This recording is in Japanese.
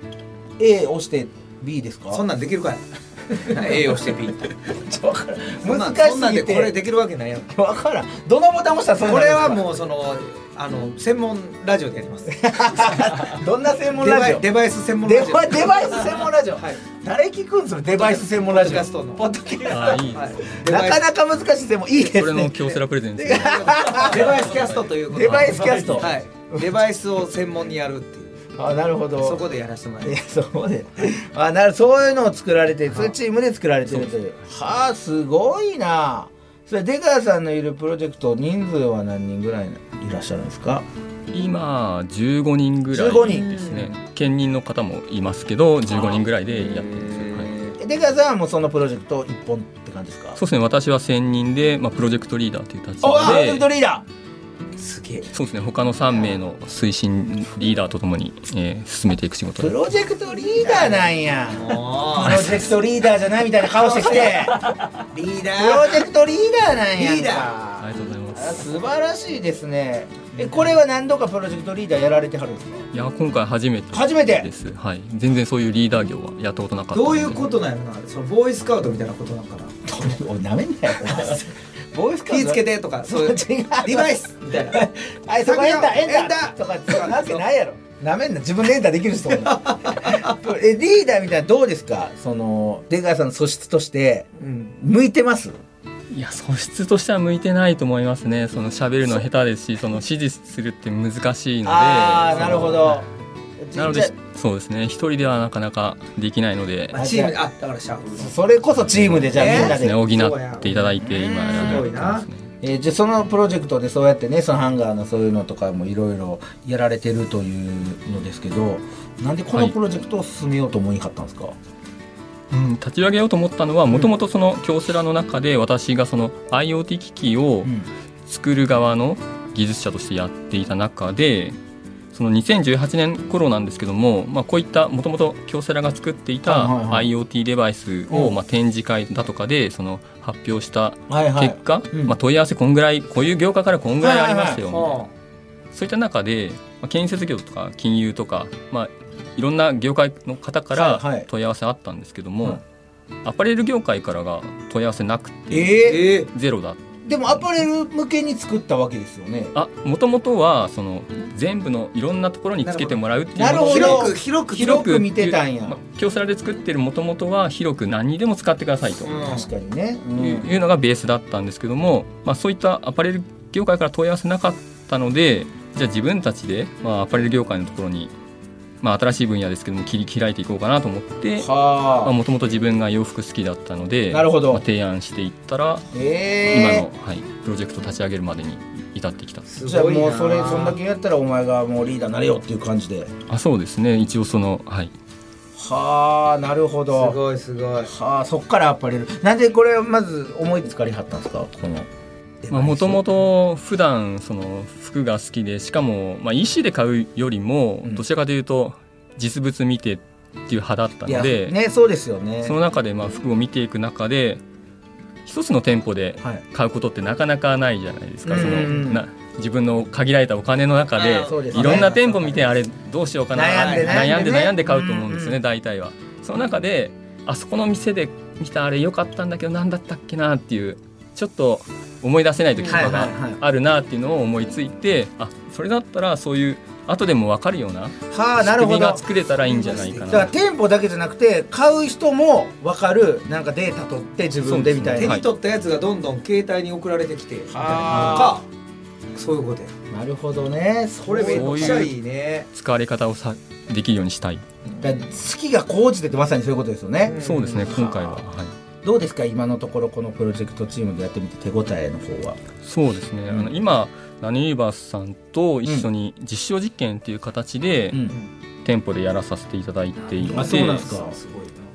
A 押して B ですかそんなんできるかい A をして B わからんそんなん難しそんなすんでぎこてれできるわけないやろわからんどのボタン押したらそれこれはうもうそのあの専門ラジオでやりますデ どんな専門ラバジオイデデバイス専門ラジオバデバイス専門ラジオ、はい誰聞くんそれデバイス専門ラジオポッドキャストのポッドキャストあーいいで はすねデバイなスかなか難しい専門いいでそすれのね京セラプレゼンツデバイスキャストということでデバイスキャストはいデバイスを専門にやるっていうあなるほどそこでやらせてもらいいまやすそうであなるそういうのを作られてそういうチームで作られてるというはあすごいなそれ出川さんのいるプロジェクト人数は何人ぐらいいらっしゃるんですか今15人ぐら15い人ですね兼任の方もいますけど15人ぐらいでやってます、はい、え出川さんはもうそのプロジェクト一本って感じですかそうですね私は専任で、まあ、プロジェクトリーダーという立おあプロジェ場クトでリーダすげえそうですね他の3名の推進リーダーとともに、えー進めていく仕事ープでロジェクトリーダーなんやもプロジェクトリーダーじゃないみたいな顔してきてうリーダプロージェクトリーダーなんやんかリーダーありがとうございまあす素晴らしいですねえこれは何度かプロジェクトリーダーやられてはるんですかいや今回初めて初めてです、はい、全然そういうリーダー業はやったことなかったどのうでいうことなんやろなそのボーイスカウトみたいなことなんかなおいなめんなよお前ボーイスカウ気トつけてと かそういうそう違うデバイスみたいなあいそこエンターエンターエンターとかとかなんてないやろなめんな自分でエンターできる人えリーダーみたいなどうですかその出川さんの素質としてうん向いてますいや素質としては向いてないと思いますねその喋るの下手ですしその指示するって難しいのでああなるほそのどなのでそうですね一人ではなかなかできないのでまあチームであだからシャッフルのそれこそチームでじゃあえーみんなですねで、補っていただいて今やられすごていまなすねえーじゃあそのプロジェクトでそうやってねそのハンガーのそういうのとかもいろいろやられてるというのですけどなんでこのはいプロジェクトを進めようと思いはったんですか、うん、立ち上げようと思ったのはもともとその京セラの中で私がその IoT 機器をうん作る側の技術者としてやっていた中でその2018年頃なんですけども、まあ、こういったもともと京セラが作っていはたいはいはい IoT デバイスをまあ展示会だとかでその発表したはいはい結果、うんまあ、問い合わせこんぐらいこういう業界からこんぐらいありますよみたいな、はそういった中で、まあ、建設業とか金融とか、まあ、いろんな業界の方かはいはいら問い合わせあったんですけども、はいアパレル業界からが問い合わせなくてあええゼロだーでもアパレル向けに作ったわけですよねあもともとはその全部のいろんなところにつけてもらうっていうなるーほどことで広く広く広く見てたんやまあ京セラで作ってるもともとは広く何にでも使ってくださいとうん確かにね、ういう,、のがベースだったんですけども、まあ、そういったアパレル業界から問い合わせなかったのでじゃあ自分たちで、まあ、アパレル業界のところに、まあ、新しい分野ですけども切り開いていこうかなと思ってはあもともと自分が洋服好きだったのでなるほどまあ提案していったら今えの、はい、プロジェクト立ち上げるまでに至ってきたえすじゃあごいなもうそれそんだけやったらお前がもうリーダーになれよっていう感じであそうですね一応その、はい、はあなるほすどごいすごいはあそっからアパレルなんでこれをまず思いつかりはったんですかこのもともと普段その服が好きでしかも、まあ、EC で買うよりもうんどちらかというと実物見てっていう派だったいやので、ねそうですよねその中でまあ服を見ていく中で一つの店舗ではい買うことってなかなかないじゃないですか、うんそのな自分の限られたお金の中あでーそうですねいろんな店舗見てあれどうしようかな悩んであ悩んで悩んでね悩んで買うと思うんですうよんうね大体は。その中であそこの店で見たあれ良かったんだけど何だったっけなっていうちょっと思い出せない時とかはがいはいはいあるなっていうのを思いついてあそれだったらそういう後でも分かるようなはあなるほ仕組みどだがか作れたらいいんじゃないかな。ら店舗だけじゃなくて買う人も分かるなんかデータ取って自分でみたい手な、はに取ったやつがどんどん携帯に送られてきてみたいなかそういうことやなるほどねそこれれめめっっちちゃゃいいいいね使われ方をさできるようにしたい、だから好きが高じてってまさにそういうことですよね、うんそうですね今回は、はあはい、どうですか今のところこのプロジェクトチームでやってみて手応えの方はそうですね、あのうん今ラニーバースさんと一緒に実証実験っていう形で、ん店舗でやらさせていただいていてあそうなんですかすごいな